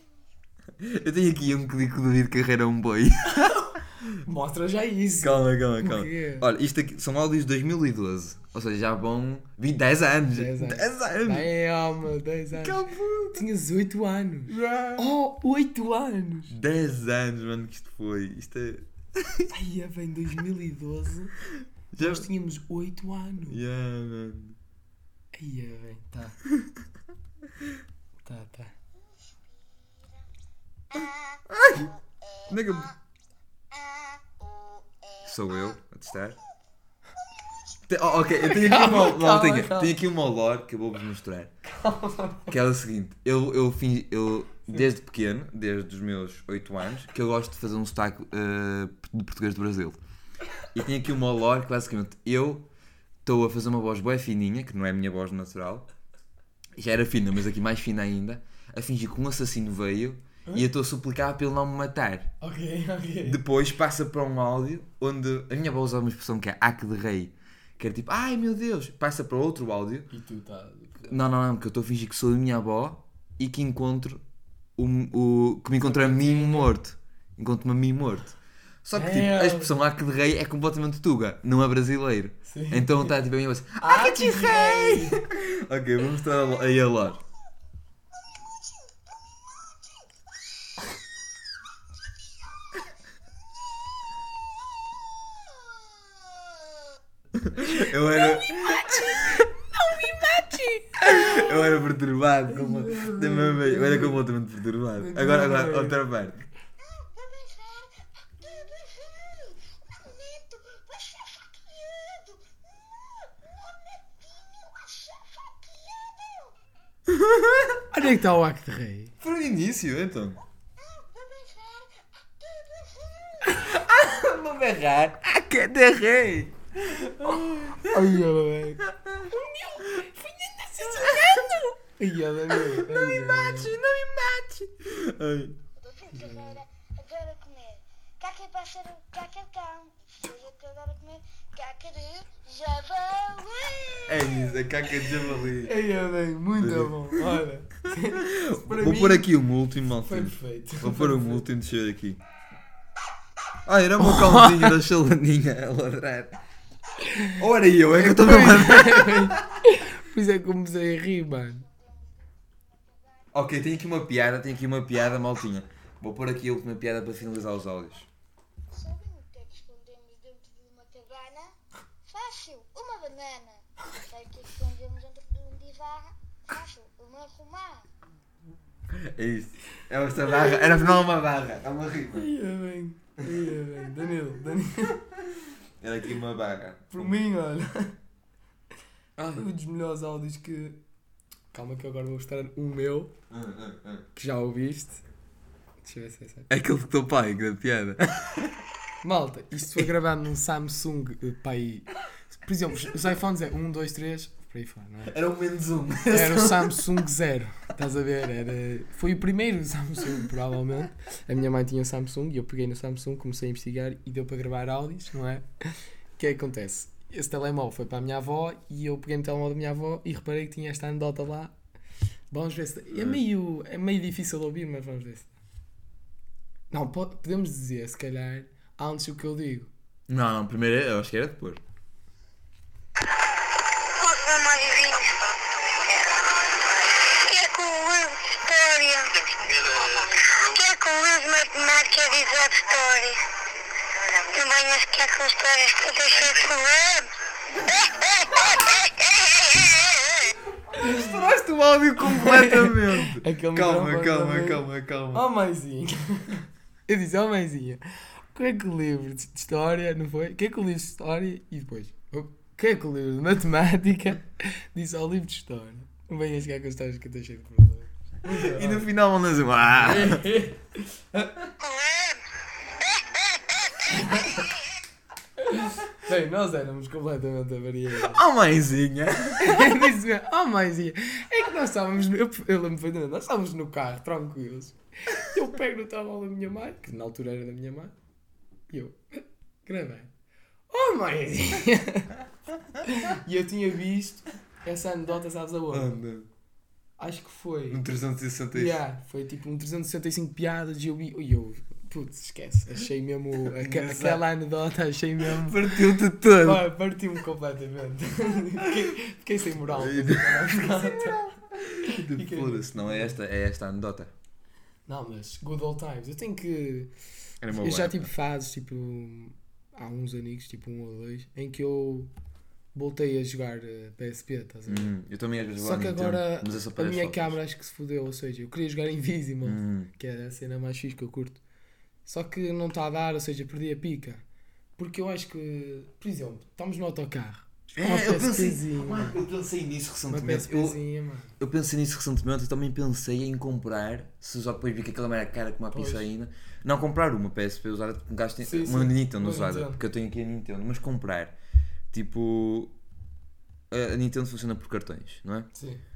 Eu tenho aqui um que digo que o David Carreira é um boi. Mostra já isso. calma, calma, Por calma. quê? Olha, isto aqui são áudios de 2012. Ou seja, já vão 20, 10 anos. 10 anos. 10 anos. Bem, alma, 10 anos. Calma. Tinhas 8 anos. Oh, 8 anos. 10 anos, mano, que isto foi. Isto é. Ai, é bem, 2012. Já. Nós tínhamos 8 anos. Yeah, mano. Ai, é bem, tá. Tá, tá. Onde é que eu. Sou eu, a testar. Te- oh, ok, eu tenho aqui Calma, uma. calma, maltinha, calma. Tenho aqui uma lore que eu vou-vos mostrar. Que é o seguinte: eu, eu, fin- eu desde pequeno, desde os meus 8 anos, que eu gosto de fazer um sotaque eh, de português do Brasil. E tenho aqui uma lore que basicamente eu estou a fazer uma voz bem fininha, que não é a minha voz natural, já era fina, mas aqui mais fina ainda, a fingir que um assassino veio e eu estou a suplicar para ele não me matar. Ok, ok. Depois passa para um áudio onde a minha voz usa uma expressão que é aque de rei, que era tipo, ai meu Deus, passa para outro áudio E tu tá. não, não, não, que eu estou a fingir que sou a minha avó e que encontro o, o- que me encontro a mim morto. Encontro-me a mim morto. Só que tipo, Damn. a expressão "Ah, que de rei é completamente tuga, não é brasileiro. Sim. Então está tipo a minha voz. "Ah, que de rei! ok, vou mostrar a lo- aí a lore. Eu era. Eu era perturbado. Como... Também bem, Eu era completamente perturbado. Agora, agora, outra parte. Onde é que está o Acre de Rei? Foi o início, então. Vou berrar. Ah, que derrei! Ai, ó, bem. Ai, ó, bem. Não me mates. não me mate! Ai. Carreira adora comer caca pássaro, caca cão. Seja que adora comer caca de javali. É isso, a caca de javali. Ai, ó, bem. Muito bom. Olha. Para Vou mim, pôr aqui um último, Foi maltinho. perfeito. Vou pôr um último descer aqui. Ah, era o meu cãozinho da chalaninha a ladrar. Ou era eu, é que eu estou a ladrar. Pois é que comecei a rir, mano. Ok, tenho aqui uma piada, tenho aqui uma piada, maltinha. Vou pôr aqui a última piada para finalizar os áudios. Sabem o que é que escondemos dentro de uma cabana? Fácil, uma banana. Sabem o que é que escondemos dentro de um divã? Fácil, uma romã. É isso. É esta barra. Era afinal uma barra. É uma rima. Ai, ó, bem. Ai, ó, bem. Danilo, Danilo. Era aqui uma barra. Por mim, olha. Ah, Um dos melhores áudios que. Calma, que eu agora vou mostrar o meu, ah, ah, ah. que já ouviste. Deixa eu ver se é certo. Aquele do teu pai, que da piada. Malta, isto foi gravado num Samsung eh, para aí. Por exemplo, os- os iPhones é 1, 2, 3, por aí fora, não é? Era um menos um. Era o Samsung Zero, estás a ver? Era... Foi o primeiro Samsung, provavelmente. A minha mãe tinha um Samsung e eu peguei no Samsung, comecei a investigar e deu para gravar áudios, não é? O que é que acontece? Esse telemóvel foi para a minha avó e eu peguei no telemóvel da minha avó e reparei que tinha esta anedota lá. Vamos ver se. É meio, é meio difícil de ouvir, mas vamos ver se. Não, po- podemos dizer, se calhar, antes o que eu digo. Não, não, primeiro era- eu acho que era depois. Conta uma mãezinha. Que é com o livro de história. Que é com o livro de matemática e de história. Também acho que é com histórias que eu deixei de ler. Estouraste o áudio completamente. Aquele calma, microfone calma, também. calma, calma. Oh mãezinha. Eu disse, oh mãezinha. O que é que o livro de história, não foi? O que é que o livro de história e depois? O que é que o livro de matemática disse ao livro de história? Não venhas cá com as histórias que eu deixei de perder. E no final mandas um. Ah! Bem, nós éramos completamente avariados. Oh, mãezinha! Eu disse, mesmo, oh mãezinha, é que nós estávamos, no, eu, eu lembro perfeitamente, nós estávamos no carro, tranquilos. Eu pego no telemóvel da minha mãe, que na altura era da minha mãe, e eu, gravei. Oh mãezinha! E eu tinha visto essa anedota, sabes aonde? Anda, Acho que foi. no 360 Yeah, foi tipo um 365 piadas e eu vi. E eu, putz, esquece, achei mesmo aque- Engraçado. aquela anedota, achei mesmo. Partiu-te todo. Pá, Partiu-me completamente. Fiquei, fiquei sem moral. Fiquei sem moral. Fiquei- Foda-se, não é esta, é esta anedota. Não, mas good old times. Eu tenho que. Era Eu já tive fases, tipo, há uns amigos, tipo um ou dois, em que eu voltei a jogar eh, PSP, estás a ver? Hum, eu também às vezes vou Só ao que Nintendo, agora mas é só para A as minha fotos. câmera acho que se fodeu, ou seja, eu queria jogar Invisible, Hum, que era a cena mais fixe que eu curto. Só que não está a dar, ou seja, perdi a pica. Porque eu acho que, por exemplo, estamos no autocarro. Uma É, eu pensei, PSPzinha, Mano, eu pensei nisso Uma recentemente. Eu, PSPzinha, mano. eu pensei nisso recentemente. Eu também pensei em comprar. Se já depois vi que aquela era cara como a Pois. pizza ainda. Não comprar uma PSP usada, porque um gajo tem. Sim, uma sim, Nintendo uma usada, Nintendo. porque eu tenho aqui a Nintendo. Mas comprar. Tipo. A a Nintendo funciona por cartões, não é? Sim.